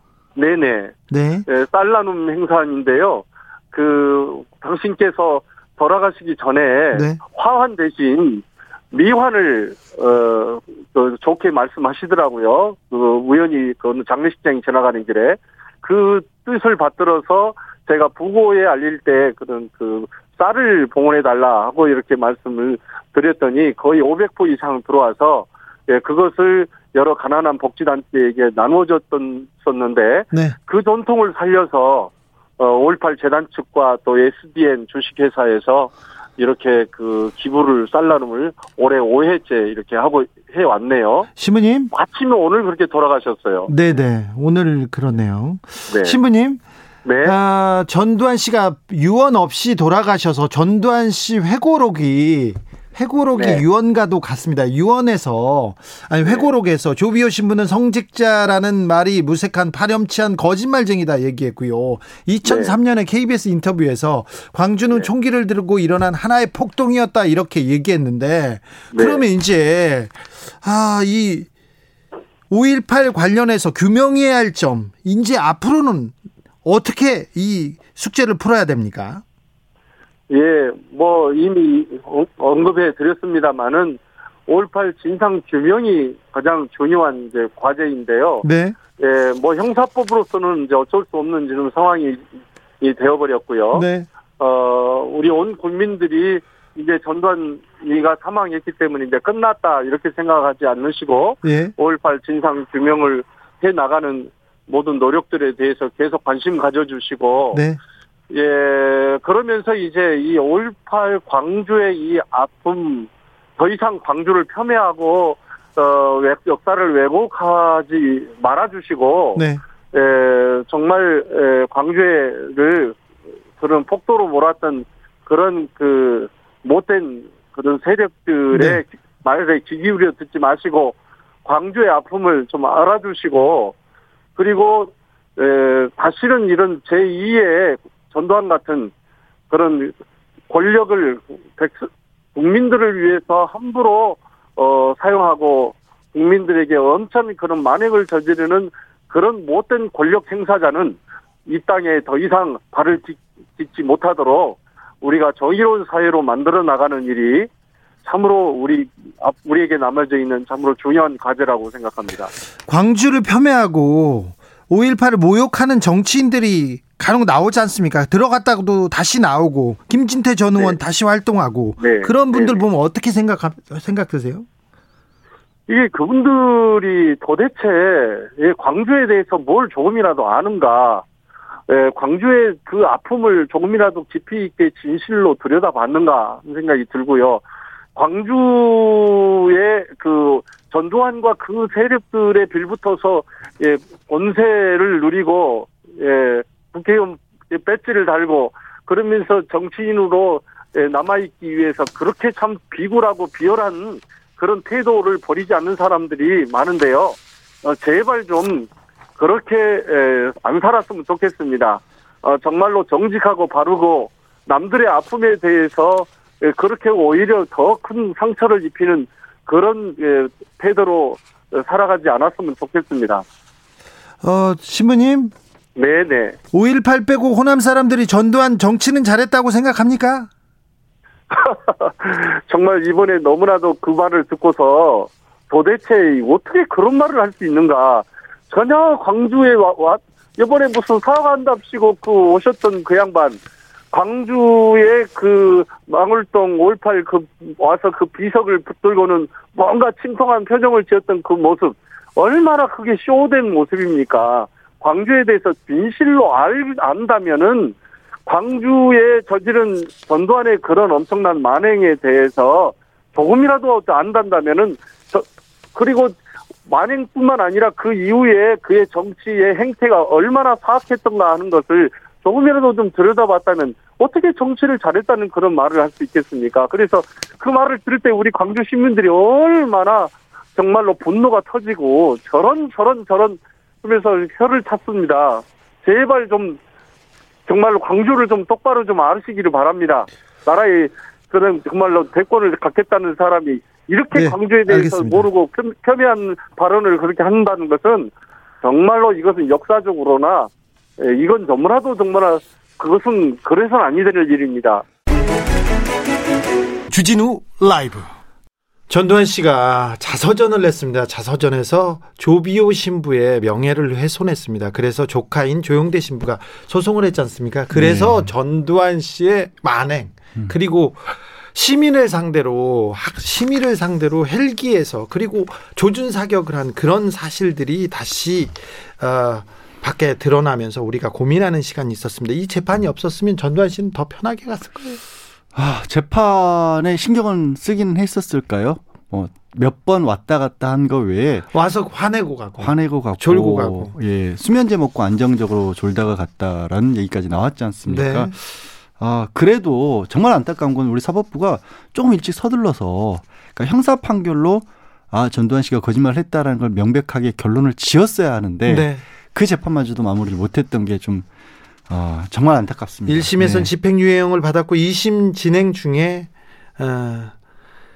네네. 네. 예, 살라눔 행사인데요. 그 당신께서 돌아가시기 전에 네. 화환 대신 미환을 어, 그 좋게 말씀하시더라고요. 그 우연히 그 장례식장 지나가는 길에 그 뜻을 받들어서 제가 부고에 알릴 때 그런 그 쌀을 봉헌해 달라 하고 이렇게 말씀을 드렸더니 거의 500부 이상 들어와서 예, 그것을 여러 가난한 복지단체에게 나눠줬던 썼는데 네. 그 전통을 살려서 어5.18 재단 측과 또 SDN 주식회사에서 이렇게 그 기부를 쌀나눔을 올해 5회째 이렇게 하고 해 왔네요. 신부님. 마침 오늘 그렇게 돌아가셨어요. 네네. 오늘 그러네요. 네. 신부님, 네. 아, 전두환 씨가 유언 없이 돌아가셔서 전두환 씨 회고록이 회고록이 네. 유언과도 같습니다. 유언에서 아니 네. 회고록에서 조비오 신부는 성직자라는 말이 무색한 파렴치한 거짓말쟁이다 얘기했고요. 네. 2003년에 KBS 인터뷰에서 광주는 총기를 들고 일어난 하나의 폭동이었다 이렇게 얘기했는데 네. 그러면 이제 아이 5.18 관련해서 규명해야 할 점, 이제 앞으로는 어떻게 이 숙제를 풀어야 됩니까? 예, 뭐 이미 어- 언급해 드렸습니다만은 5.18 진상 규명이 가장 중요한 이제 과제인데요. 네. 예, 뭐 형사법으로서는 이제 어쩔 수 없는 지금 상황이 이 되어버렸고요. 네. 어, 우리 온 국민들이 이제 전두환이가 사망했기 때문에 이제 끝났다 이렇게 생각하지 않으시고 예. 5.18 진상 규명을 해 나가는 모든 노력들에 대해서 계속 관심 가져주시고 네. 예, 그러면서 이제 이 5.18 광주의 이 아픔, 더 이상 광주를 폄훼하고, 어, 외- 역사를 왜곡하지 말아주시고, 네. 예, 정말, 예, 광주를 그런 폭도로 몰았던 그런 그 못된 그런 세력들의 네. 말에 귀 기울여 듣지 마시고, 광주의 아픔을 좀 알아주시고, 그리고, 예, 다시는 이런 제2의 전두환 같은 그런 권력을 백성, 국민들을 위해서 함부로 어, 사용하고 국민들에게 엄청 그런 만행을 저지르는 그런 못된 권력 행사자는 이 땅에 더 이상 발을 딛, 지 못하도록 우리가 정의로운 사회로 만들어 나가는 일이 참으로 우리 앞- 우리에게 남아져 있는 참으로 중요한 과제라고 생각합니다. 광주를 폄훼하고 5.18을 모욕하는 정치인들이 간혹 나오지 않습니까? 들어갔다가도 다시 나오고, 김진태 전 의원 다시 활동하고, 네. 그런 분들 네. 보면 어떻게 생각, 생각드세요? 이게 그분들이 도대체 예, 광주에 대해서 뭘 조금이라도 아는가, 예, 광주의 그 아픔을 조금이라도 깊이 있게 진실로 들여다봤는가 하는 생각이 들고요. 광주의 그 전두환과 그 세력들에 빌붙어서 예, 권세를 누리고 예, 국회의원 배지를 달고 그러면서 정치인으로 예, 남아있기 위해서 그렇게 참 비굴하고 비열한 그런 태도를 버리지 않는 사람들이 많은데요. 어, 제발 좀 그렇게 에, 안 살았으면 좋겠습니다. 어, 정말로 정직하고 바르고 남들의 아픔에 대해서 에, 그렇게 오히려 더 큰 상처를 입히는 그런 에, 태도로 에, 살아가지 않았으면 좋겠습니다. 어, 신부님, 네네. 5.18 빼고 호남 사람들이 전두환 정치는 잘했다고 생각합니까? 정말 이번에 너무나도 그 말을 듣고서 도대체 어떻게 그런 말을 할 수 있는가. 전혀 광주에 와, 와- 이번에 무슨 사과한답시고 그 오셨던 그 양반. 광주의 그 망울동 5.18 그 와서 그 비석을 붙들고는 뭔가 침통한 표정을 지었던 그 모습. 얼마나 그게 쇼된 모습입니까? 광주에 대해서 진실로 알, 안다면은 광주에 저지른 전두환의 그런 엄청난 만행에 대해서 조금이라도 안단다면은 저 그리고 만행뿐만 아니라 그 이후에 그의 정치의 행태가 얼마나 사악했던가 하는 것을 조금이라도 좀 들여다봤다면 어떻게 정치를 잘했다는 그런 말을 할 수 있겠습니까? 그래서 그 말을 들을 때 우리 광주 시민들이 얼마나 정말로 분노가 터지고 저런 저런 저런 하면서 혀를 찼습니다. 제발 좀 정말로 광주를 좀 똑바로 좀 아시기를 바랍니다. 나라의 그런 정말로 대권을 갖겠다는 사람이 이렇게 네, 광주에 대해서 알겠습니다. 모르고 폄- 폄훼한 발언을 그렇게 한다는 것은 정말로 이것은 역사적으로나 예, 이건 너무나도 정말 그것은 그래서는 아니 될 일입니다. 주진우 라이브 전두환 씨가 자서전을 냈습니다. 자서전에서 조비오 신부의 명예를 훼손했습니다. 그래서 조카인 조용대 신부가 소송을 했지 않습니까? 그래서 전두환 씨의 만행 그리고 시민을 상대로 학- 시민을 상대로 헬기에서 그리고 조준 사격을 한 그런 사실들이 다시 어, 밖에 드러나면서 우리가 고민하는 시간이 있었습니다. 이 재판이 없었으면 전두환 씨는 더 편하게 갔을 거예요. 아, 재판에 신경은 쓰기는 했었을까요? 뭐 몇 번 왔다 갔다 한 거 외에 와서 화내고 가고. 화내고 가고 졸고 가고. 예 수면제 먹고 안정적으로 졸다가 갔다라는 얘기까지 나왔지 않습니까? 네. 아 그래도 정말 안타까운 건 우리 사법부가 조금 일찍 서둘러서 그러니까 형사 판결로 아 전두환 씨가 거짓말을 했다라는 걸 명백하게 결론을 지었어야 하는데 네. 그 재판마저도 마무리를 못했던 게 좀 아, 정말 안타깝습니다. 1심에선 네. 집행유예형을 받았고 2심 진행 중에 어,